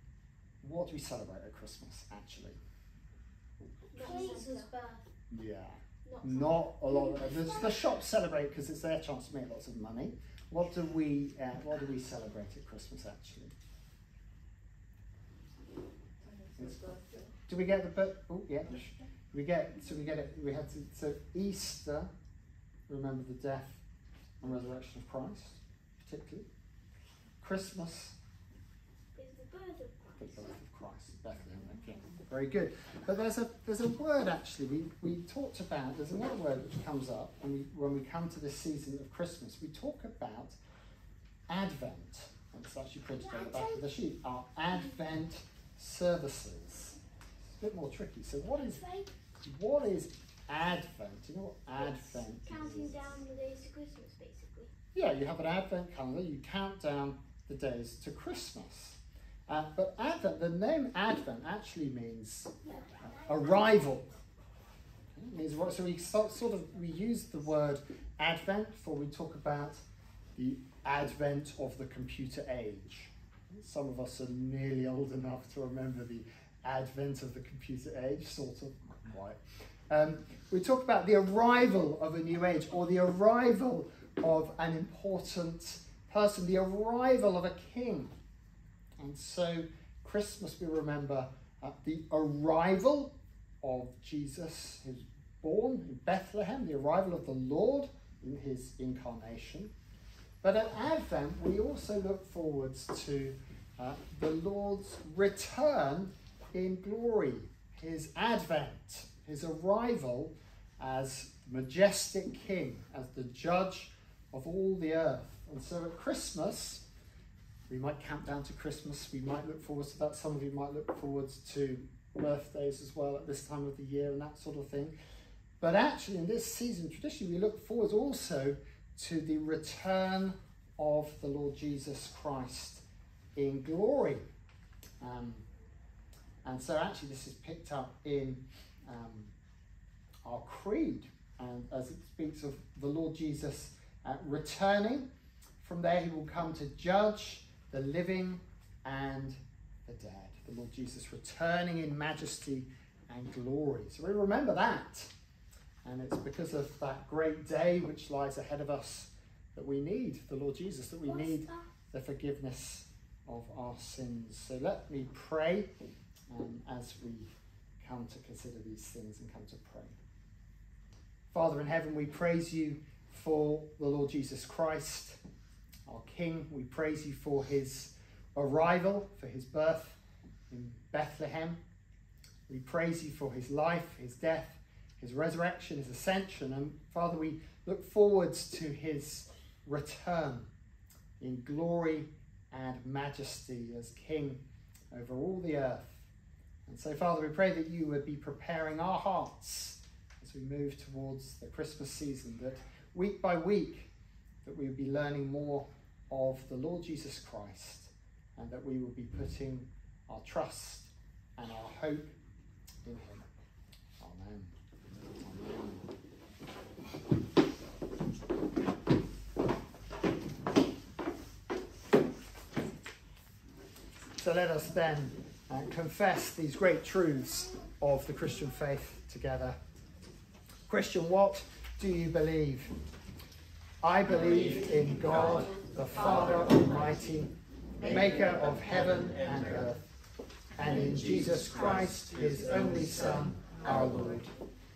What do we celebrate at Christmas actually? Jesus' birth. Yeah. Not Not a lot. Of, the, the shops celebrate because it's their chance to make lots of money. What do we uh, What do we celebrate at Christmas actually? Do we get the book? Oh yeah. We get so we get it. We had to so Easter. Remember the death and resurrection of Christ, particularly. Christmas, Is the birth of Christ. birth of Christ, Bethlehem. Okay, very good. But there's a there's a word actually we, we talked about. There's another word which comes up when we when we come to this season of Christmas. We talk about Advent. It's actually printed on the back of the sheet. Our Advent services. It's a bit more tricky. So what is what is Advent? Do you know what Advent counting is? down the days to Christmas, basically. Yeah, you have an Advent calendar. You count down the days to Christmas. Uh, but Advent, the name Advent actually means arrival. It means what? So we sort of we use the word Advent for we talk about the advent of the computer age. Some of us are nearly old enough to remember the advent of the computer age, sort of, quite. Um, we talk about the arrival of a new age or the arrival of an important person, the arrival of a king. And so, Christmas, we remember uh, the arrival of Jesus, who's born in Bethlehem, the arrival of the Lord in his incarnation. But at Advent, we also look forwards to uh, the Lord's return in glory, his advent, his arrival as majestic king, as the judge of all the earth. And so at Christmas, we might count down to Christmas, we might look forward to that. Some of you might look forward to birthdays as well at this time of the year and that sort of thing. But actually, in this season, traditionally, we look forward also to the return of the Lord Jesus Christ in glory. Um, and so, actually, this is picked up in um, our creed, and as it speaks of the Lord Jesus uh, returning. From there, he will come to judge the living and the dead. The Lord Jesus returning in majesty and glory. So we remember that. And it's because of that great day which lies ahead of us that we need the Lord Jesus, that we need the forgiveness of our sins. So let me pray um, as we come to consider these things and come to pray. Father in heaven, we praise you for the Lord Jesus Christ, our King. We praise you for his arrival, for his birth in Bethlehem. We praise you for his life, his death, his resurrection, his ascension. And Father, we look forward to his return in glory and majesty as King over all the earth. And so, Father, we pray that you would be preparing our hearts as we move towards the Christmas season, that week by week, that we would be learning more of the Lord Jesus Christ, and that we will be putting our trust and our hope in him. Amen. Amen. So let us then uh, confess these great truths of the Christian faith together. Christian, what do you believe? I believe in God, the Father Almighty, maker of heaven and earth, and in Jesus Christ, his only Son, our Lord,